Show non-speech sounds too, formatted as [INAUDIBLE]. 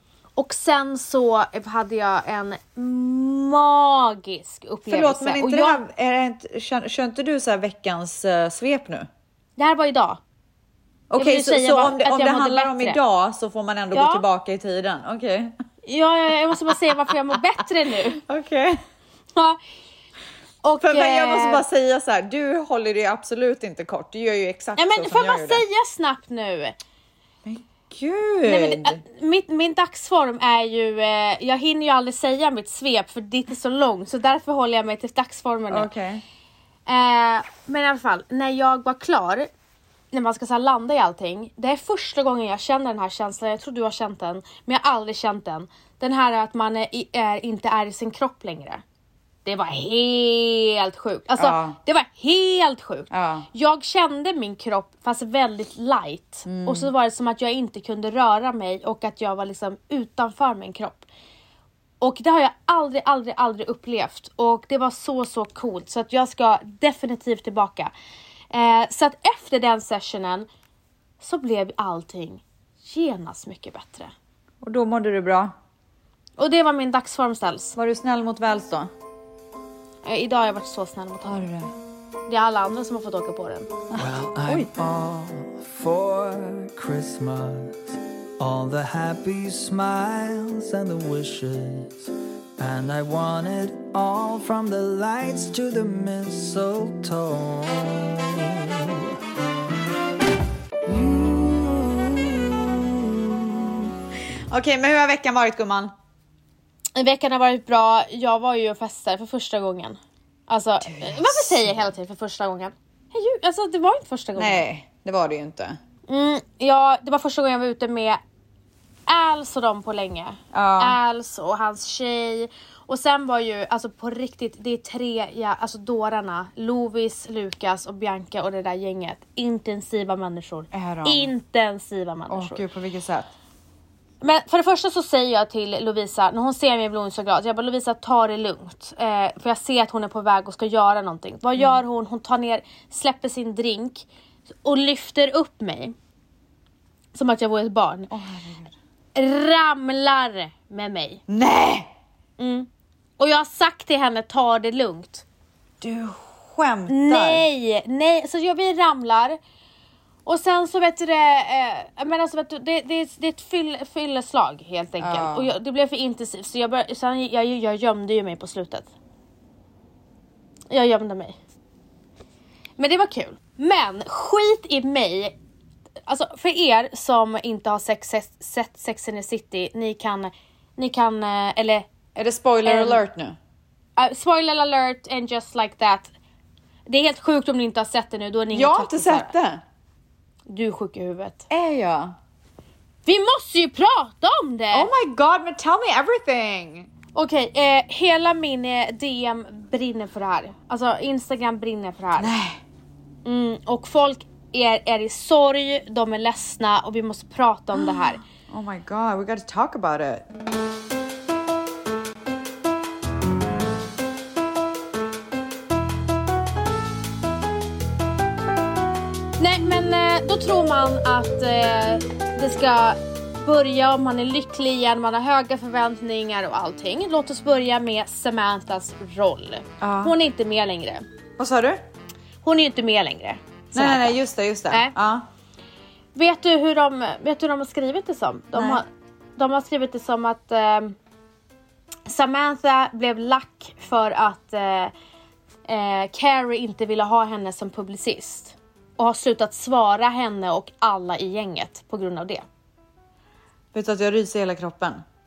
Och sen så hade jag en magisk upplevelse. Förlåt men inte och det jag, här, är det inte, kör, kör inte du så här veckans eh, svep nu? det här var idag. vill Okej ju så, säga så bara om det, att om jag det mådde handlar om bättre. idag så får man ändå Ja. gå tillbaka i tiden? Okej. [LAUGHS] Ja, ja, jag måste bara säga varför jag mår bättre [LAUGHS] nu. Okej. Ja. Och, För men jag måste eh, bara säga så här, du håller dig absolut inte kort. Du gör ju exakt Nej så men får som jag jag bara gjorde. säga snabbt nu? Gud! Nej, men, äh, mitt, min dagsform är ju, eh, jag hinner ju aldrig säga mitt svep för det är så långt så därför håller jag mig till dagsformen nu. Okej. Eh, men i alla fall, när jag var klar, när man ska så här, landa i allting. Det är första gången jag känner den här känslan, jag tror du har känt den, men jag har aldrig känt den. Den här att man är, i- är, inte är i sin kropp längre. Det var helt sjukt. Alltså, Ja. det var helt sjukt. Ja. Jag kände min kropp fast väldigt light. Och så var det som att jag inte kunde röra mig och att jag var liksom utanför min kropp. Och det har jag aldrig, aldrig, aldrig upplevt. Och det var så, så coolt. Så att jag ska definitivt tillbaka. Eh, så att efter den sessionen så blev allting genast mycket bättre. Och då mådde du bra? Och det var min dagsform ställs. Var du snäll mot Väls då? Eh, idag har jag varit så snäll mot honom. Det är alla andra som har fått åka på den. Well, I'm all for Christmas, all the happy smiles and the wishes. And I want it all from the lights to the mistletoe. Okej, men hur har veckan varit gumman? Veckan har varit bra. Jag var ju och festade för första gången. Alltså, eh, varför säger jag hela tiden för första gången? Jag ljug- Alltså det var inte första gången. alltså. Nej, det var det ju inte. Mm, ja, det var första gången jag var ute med Als och dem på länge. Ja. Als och hans tjej. Och Och sen var ju, alltså på riktigt, det är tre, ja, alltså dårarna. Lovis, Lukas och Bianca och det där gänget. Intensiva människor. Är de? Intensiva Åh människor. gud, på vilket sätt? Men för det första så säger jag till Lovisa, när hon ser mig bli så glad, jag bara Lovisa ta det lugnt. Eh, för jag ser att hon är på väg och ska göra någonting. Vad gör hon? Hon tar ner, släpper sin drink och lyfter upp mig. Som att jag vore ett barn. Ramlar med mig. Nej! Och jag har sagt till henne, ta det lugnt. Du skämtar? Nej, nej, så jag, vi ramlar. Och sen så vet du det, eh, men alltså vet du, det, det, det är ett fyll, fylleslag helt enkelt. Ja. Och jag, det blev för intensivt så jag, började, sen, jag, jag gömde ju mig på slutet. Jag gömde mig. Men det var kul. Men skit i mig. Alltså för er som inte har sex, sex, sett Sex and the City, ni kan, ni kan, eh, eller Är det spoiler Ehm. alert nu? Uh, spoiler alert and just like that. Det är helt sjukt om ni inte har sett det nu. Då är ni inga Jag har inte tackisar. sett det. Du är sjuk i huvudet. Är jag? Vi måste ju prata om det! Oh my god, men tell me everything! Okej, eh, hela min eh, DM brinner för det här. Alltså Instagram brinner för det här. Nej. Mm, och folk är, är i sorg, de är ledsna och vi måste prata om det här. Oh my god, we gotta talk about it. Nej men eh, då tror man att eh, det ska börja om man är lycklig igen, man har höga förväntningar och allting. Låt oss börja med Samanthas roll. Ja. Hon är inte med längre. Vad sa du? Nej, Hon är ju inte med längre. nej, Samantha. nej, just det, just det. Nej. Ja. Vet, du hur de, vet du hur de har skrivit det som? De, Nej. har, de har skrivit det som att eh, Samantha blev lack för att eh, eh, Carrie inte ville ha henne som publicist. Och har slutat svara henne och alla i gänget på grund av det. Vet du att jag ryser i hela kroppen?